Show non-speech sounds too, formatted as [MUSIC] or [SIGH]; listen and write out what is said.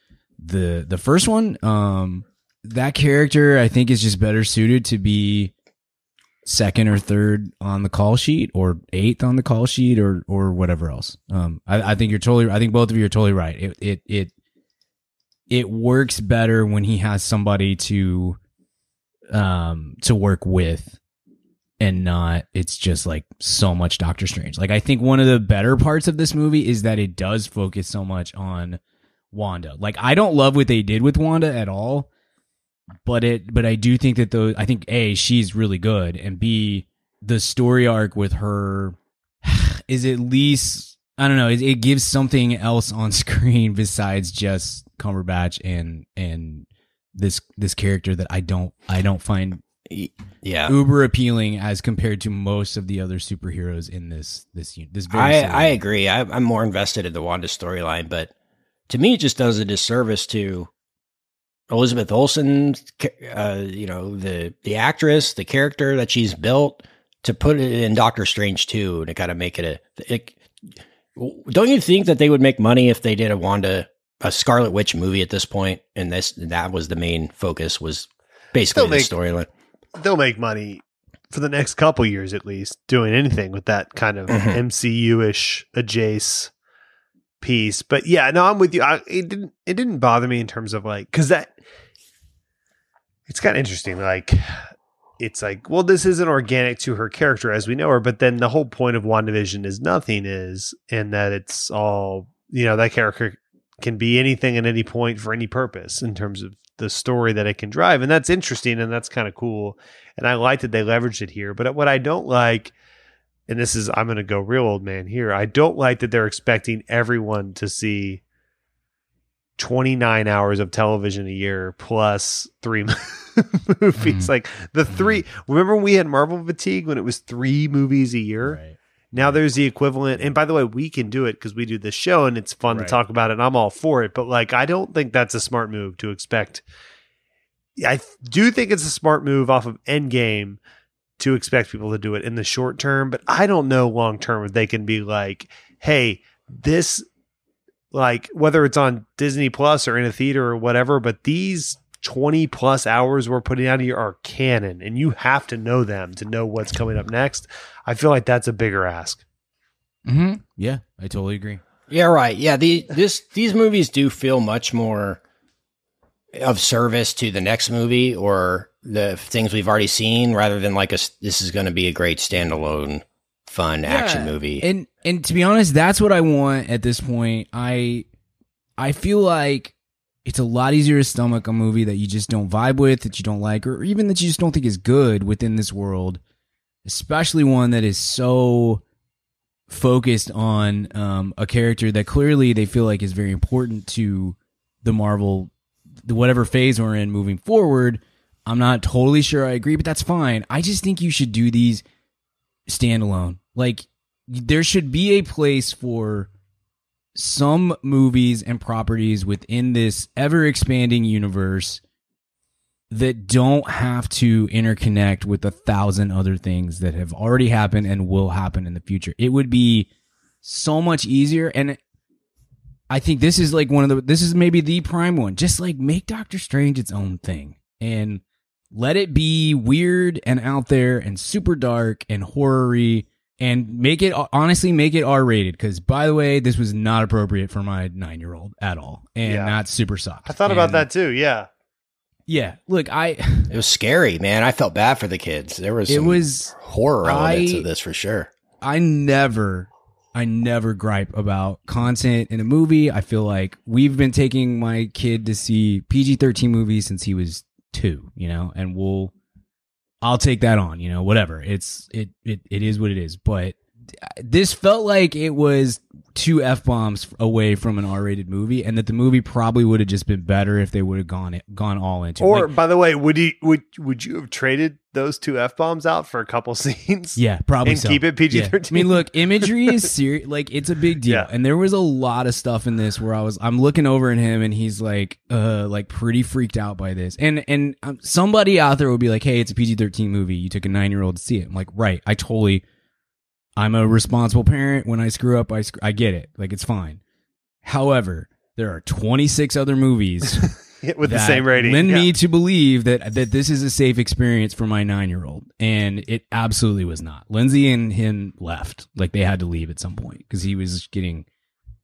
the the first one. Um that character i think is just better suited to be second or third on the call sheet or eighth on the call sheet or or whatever else. Um i, I think you're totally i think both of you are totally right. It it it it works better when he has somebody to um to work with and not it's just like so much Doctor Strange. Like I think one of the better parts of this movie is that it does focus so much on Wanda. Like I don't love what they did with Wanda at all, but it but I do think that those I think A, she's really good and B, the story arc with her [SIGHS] is at least I don't know, it, it gives something else on [LAUGHS] screen besides just Cumberbatch and and this this character that I don't I don't find yeah uber appealing as compared to most of the other superheroes in this this this very I, series. I agree. I, I'm more invested in the Wanda storyline, but to me, it just does a disservice to Elizabeth Olsen. Uh, you know, the the actress, the character that she's built, to put it in Doctor Strange too, and to kind of make it a. It, don't you think that they would make money if they did a Wanda, a Scarlet Witch movie at this point, and this that was the main focus was basically They'll the storyline. They'll make money for the next couple years at least doing anything with that kind of Mhm. MCU ish adjace piece. But yeah, no, I'm with you. I, it didn't it didn't bother me in terms of like because that it's kind of interesting. Like it's like, well, this isn't organic to her character as we know her, but then the whole point of WandaVision is nothing is, and that it's all you know that character can be anything at any point for any purpose in terms of the story that it can drive. And that's interesting and that's kind of cool. And I like that they leveraged it here. But what I don't like, and this is, I'm going to go real old man here, I don't like that they're expecting everyone to see 29 hours of television a year plus three [LAUGHS] movies. Mhm. Like the three, remember when we had Marvel fatigue when it was three movies a year? Right. Now there's the equivalent. And by the way, we can do it because we do this show and it's fun Right. to talk about it. And I'm all for it. But like, I don't think that's a smart move to expect. I do think it's a smart move off of Endgame to expect people to do it in the short term. But I don't know long term if they can be like, hey, this, like, whether it's on Disney Plus or in a theater or whatever, but these 20 plus hours we're putting out here are canon and you have to know them to know what's coming up next. I feel like that's a bigger ask. hmm Yeah, I totally agree. Yeah, right. Yeah, the this these movies do feel much more of service to the next movie or the things we've already seen, rather than like a s- this is going to be a great standalone, fun action movie. And and to be honest, that's what I want at this point. I I feel like it's a lot easier to stomach a movie that you just don't vibe with, that you don't like, or even that you just don't think is good within this world, especially one that is so focused on um, a character that clearly they feel like is very important to the Marvel, the whatever phase we're in moving forward. I'm not totally sure I agree, but that's fine. I just think you should do these standalone. Like there should be a place for some movies and properties within this ever expanding universe that don't have to interconnect with a thousand other things that have already happened and will happen in the future. It would be so much easier and I think this is like one of the this is maybe the prime one. Just like make Doctor Strange its own thing and let it be weird and out there and super dark and horror-y and make it honestly make it R-rated because by the way this was not appropriate for my 9-year-old at all and Yeah. not super soft. I thought about that too. Yeah. Yeah, look, I it was scary, man. I felt bad for the kids. There was it some was horror elements I- of this for sure. I never I never gripe about content in a movie. I feel like we've been taking my kid to see PG-13 movies since he was 2, you know, and we'll I'll take that on, you know, whatever. It's it it it is what it is, but this felt like it was two f bombs away from an R-rated movie, and that the movie probably would have just been better if they would have gone it, gone all into. it. Or Like, by the way, would you would would you have traded those two f bombs out for a couple [LAUGHS] scenes? Yeah, probably And so. keep it PG-13. Yeah. I mean, look, imagery is serious. [LAUGHS] Like, it's a big deal. Yeah. And there was a lot of stuff in this where I was, I'm looking over at him, and he's like, uh, like pretty freaked out by this. And and um, somebody out there would be like, "Hey, it's a PG-13 movie. You took a nine year old to see it." I'm like, right. I totally. I'm a responsible parent. When I screw up, I sc- I get it. Like, it's fine. However, there are 26 other movies [LAUGHS] with the same rating. Lend Yeah. me to believe that that this is a safe experience for my nine year old, and it absolutely was not. Lindsay and him left, like they had to leave at some point because he was getting